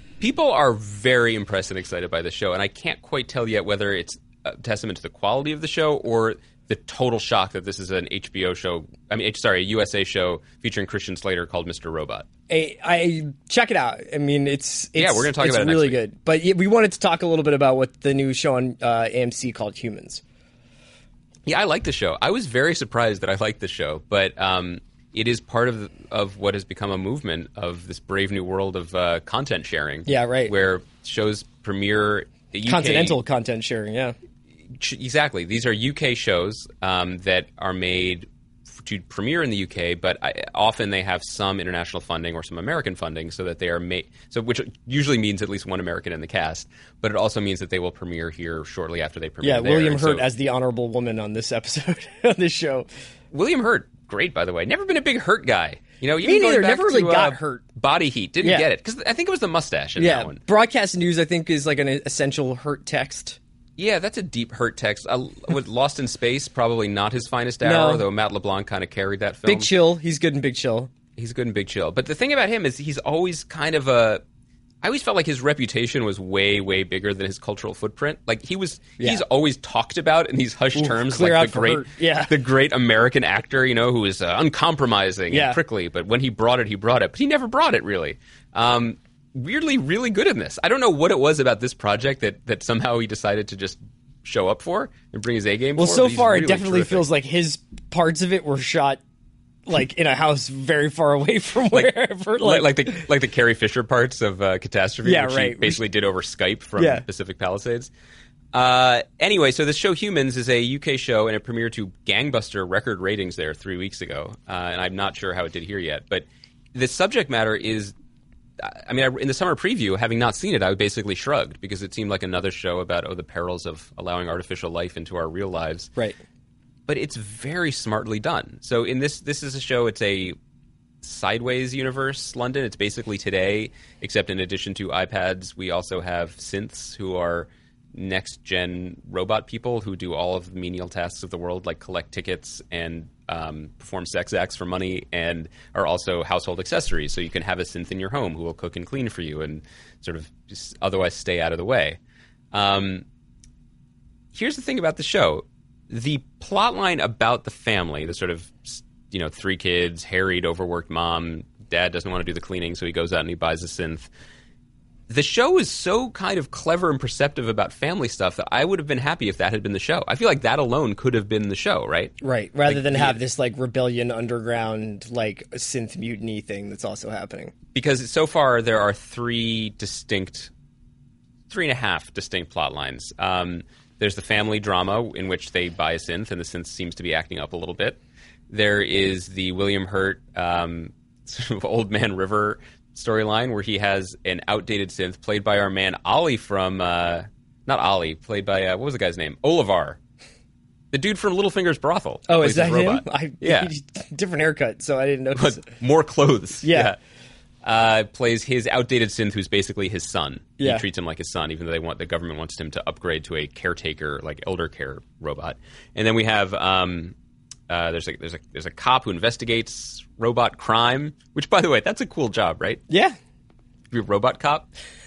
people are very impressed and excited by the show, and I can't quite tell yet whether it's a testament to the quality of the show or the total shock that this is an HBO show. I mean, sorry, a USA show featuring Christian Slater called Mr. Robot. I, I check it out. I mean, it's, it's Yeah, we're gonna talk about it really good. But yeah, we wanted to talk a little bit about what the new show on uh, AMC called Humans. Yeah, I like the show. I was very surprised that I liked the show, but um, it is part of of what has become a movement of this brave new world of uh, content sharing. Yeah, right. Where shows premiere. UK Continental content sharing, yeah. Exactly. These are UK shows um, that are made to premiere in the UK, but I, often they have some international funding or some American funding, so that they are made. So, which usually means at least one American in the cast, but it also means that they will premiere here shortly after they premiere. Yeah, there. William And Hurt so- as the honorable woman on this episode on this show. William Hurt, great by the way. Never been a big Hurt guy. You know, even Me neither. Never really to, got uh, Hurt. Body Heat didn't Yeah. get it because I think it was the mustache in Yeah, that one. broadcast news I think is like an essential Hurt text. Yeah, that's a deep Hurt text. Uh, with Lost in Space, probably not his finest hour, No. though Matt LeBlanc kind of carried that film. Big Chill, he's good in Big Chill. He's good in Big Chill. But the thing about him is he's always kind of a. I always felt like his reputation was way, way bigger than his cultural footprint. Like he was, Yeah. he's always talked about in these hushed terms, like the great, Yeah. the great American actor, you know, who is uh, uncompromising Yeah. and prickly. But when he brought it, he brought it. But he never brought it really. Um, weirdly, really good in this. I don't know what it was about this project that that somehow he decided to just show up for and bring his A game. Well, for, so far really it definitely terrific. feels like his parts of it were shot like in a house very far away from Like- wherever. like, like the like the Carrie Fisher parts of uh, Catastrophe, Yeah, which he right. basically did over Skype from Yeah. Pacific Palisades. Uh, anyway, so this show Humans is a UK show, and it premiered to gangbuster record ratings there three weeks ago. Uh, and I'm not sure how it did here yet, but the subject matter is. I mean, I, in the summer preview, having not seen it, I basically shrugged because it seemed like another show about oh the perils of allowing artificial life into our real lives right. but it's very smartly done. So in this this is a show. It's a sideways universe London. It's basically today, except in addition to iPads, we also have synths who are next gen robot people who do all of the menial tasks of the world, like collect tickets and um, perform sex acts for money, and are also household accessories. So you can have a synth in your home who will cook and clean for you, and sort of just otherwise stay out of the way. Um, here's the thing about the show the plot line about the family the sort of you know three kids harried overworked mom dad doesn't want to do the cleaning so he goes out and he buys a synth the show is so kind of clever and perceptive about family stuff that i would have been happy if that had been the show i feel like that alone could have been the show right Right. Rather Like, than have this like rebellion underground like synth mutiny thing that's also happening. because so far there are three distinct, three and a half distinct plot lines. Um, there's the family drama in which they buy a synth, and the synth seems to be acting up a little bit. There is the William Hurt um, sort of old man River storyline where he has an outdated synth played by our man Ollie from uh, not Ollie, played by uh, what was the guy's name? Olyvar. The dude from Littlefinger's brothel. Oh, is that him? I, yeah, different haircut, so I didn't notice. but more clothes. Yeah. Uh, plays his outdated synth, who's basically his son. Yeah. He treats him like his son, even though they want the government wants him to upgrade to a caretaker, like elder care robot. And then we have um, uh, there's a there's a there's a cop who investigates robot crime. Which, by the way, that's a cool job, right? yeah. Be a robot cop.